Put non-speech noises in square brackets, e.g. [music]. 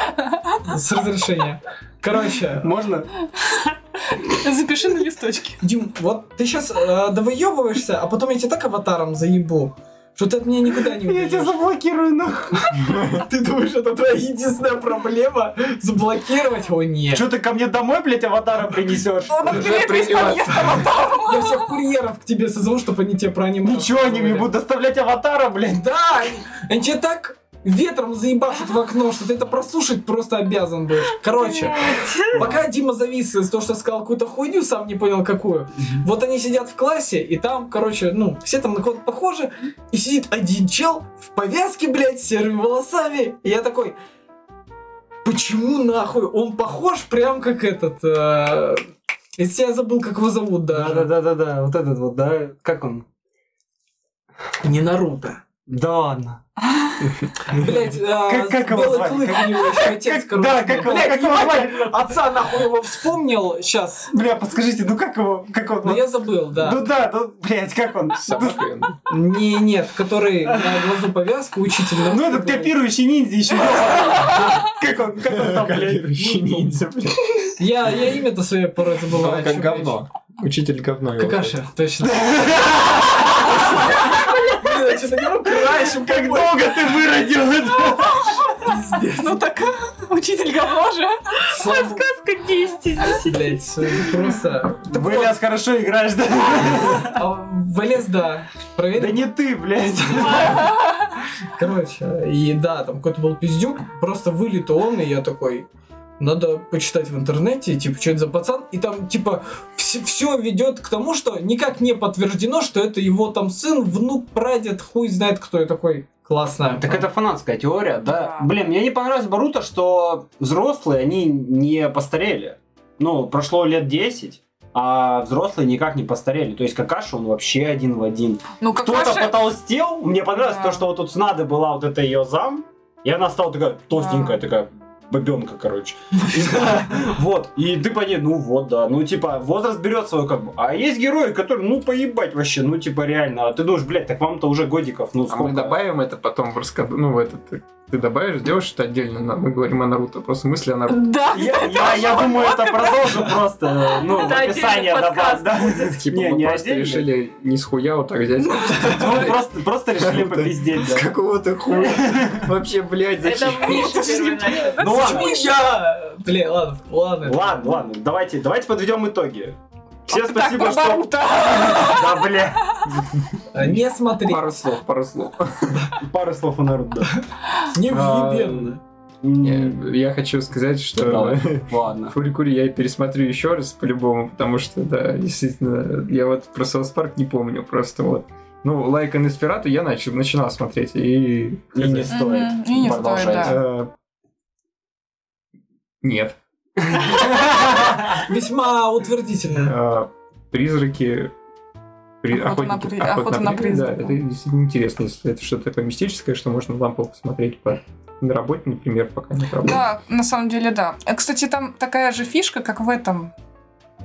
с разрешения. Короче, Можно? Запиши на [laughs] листочке. Дим, вот ты сейчас довыебываешься, а потом я тебя так аватаром заебу, что ты от меня никуда не Я тебя уйдешь. заблокирую, нахуй. Ты думаешь, это твоя единственная проблема? Заблокировать? О, нет. Че ты ко мне домой, блядь, аватара принесешь? Он отберет весь придет. подъезд аватаром. Я всех курьеров к тебе созову, чтобы они тебе про аниме Ничего, они мне рассказывали. будут доставлять аватара, блядь. Да, они- они тебя так ветром заебашат в окно, что ты это прослушать просто обязан будешь. Короче, пока Дима завис из того, что сказал какую-то хуйню, сам не понял какую. Вот они сидят в классе, и там, короче, ну, все там на кого-то похожи, и сидит один чел в повязке, блядь, с серыми волосами. И я такой, почему нахуй? Он похож прям как этот... э, Если я забыл, как его зовут даже. Да-да-да-да, вот этот вот, да? Как он? Не Наруто. Да ладно. Блять, Как- как его а, белый звали? клык у него еще отец, Как- короче. да, как его- Блядь, как его ебать, звали? Отца нахуй его вспомнил сейчас. Бля, подскажите, ну как его, как он? Но я забыл, да. Ну да, ну, блядь, как он? Ну, Собака. [laughs] Не, нет, который на глазу повязка, учитель. Ну этот копирующий ниндзя еще. Как он, как он там, Копирующий ниндзя, блядь? Я, я имя-то свое порой забываю. о ну, Как чём говно. Учитель говно. речь. Какаша, точно. Блин, я чё-то говорю, краешем Как как бы. долго ты выродил это? Ну так, учитель говно же. Слава- Сказка 10 из 10. Блядь, просто... Блядь, хорошо играешь, да? А, Вылез, да. Да Проверил. не ты, блядь. Короче, и да, там какой-то был пиздюк, просто вылет он, и я такой, надо почитать в интернете, типа, что это за пацан, и там, типа, все, ведет к тому, что никак не подтверждено, что это его там сын, внук, прадед, хуй знает кто, я такой, классно. Так это фанатская теория, да? Да. Блин, мне не понравилось в Боруто, что взрослые, они не постарели. Ну, прошло лет 10, а взрослые никак не постарели. То есть Какаши, он вообще один в один. Ну как Кто-то потолстел. Мне понравилось Да. то, что вот тут Снада была вот эта ее зам, и она стала такая толстенькая, Да. такая бабенка, короче. [laughs] И, да, Вот. И ты по ней, ну вот, да. Ну, типа, возраст берет свой как бы. А есть герои, которые, ну, поебать вообще, ну, типа, реально. А ты думаешь, блядь, так вам-то уже годиков, ну, А мы сколько? добавим это потом в рассказ... Ну, в этот... Ты ты добавишь, сделаешь это отдельно. на- Мы говорим о Наруто. Просто мысли о Наруто. [laughs] Да, Я, я- я думаю, это продолжу просто, ну, в Это отдельный описание добавь, подкаст да. Типа Не, мы не просто отдельно. решили не с хуя вот [laughs] так взять. [laughs] Мы Ну, просто- Просто решили попиздеть, да. какого-то хуя. [laughs] Вообще, блядь, Это Миша первый начал. Ну ладно, Почему я? Блин, ладно, ладно. Ладно, ладно, давайте, давайте подведем итоги. Все спасибо, про что... Наруто. Да, бля. А, Не смотри. Пару слов, пару слов. Пару слов о Наруто. Не А, въебенно. Не, Я хочу сказать, что Ладно. Фурикури я пересмотрю еще раз по-любому, потому что, да, действительно, я вот про Саус Парк не помню, просто вот. Ну, Лайка на я начал, начинал смотреть, и... И не Мгм, стоит. и не стоит, Продолжайте. э, Нет. Весьма утвердительно. Э, Призраки... при- Охота на охотники- при- охота на Да, призрака. это действительно интересно, если это что-то такое мистическое, что можно лампу посмотреть по на работе, например, пока не работает. Да, на самом деле, да. Э, Кстати, там такая же фишка, как в этом.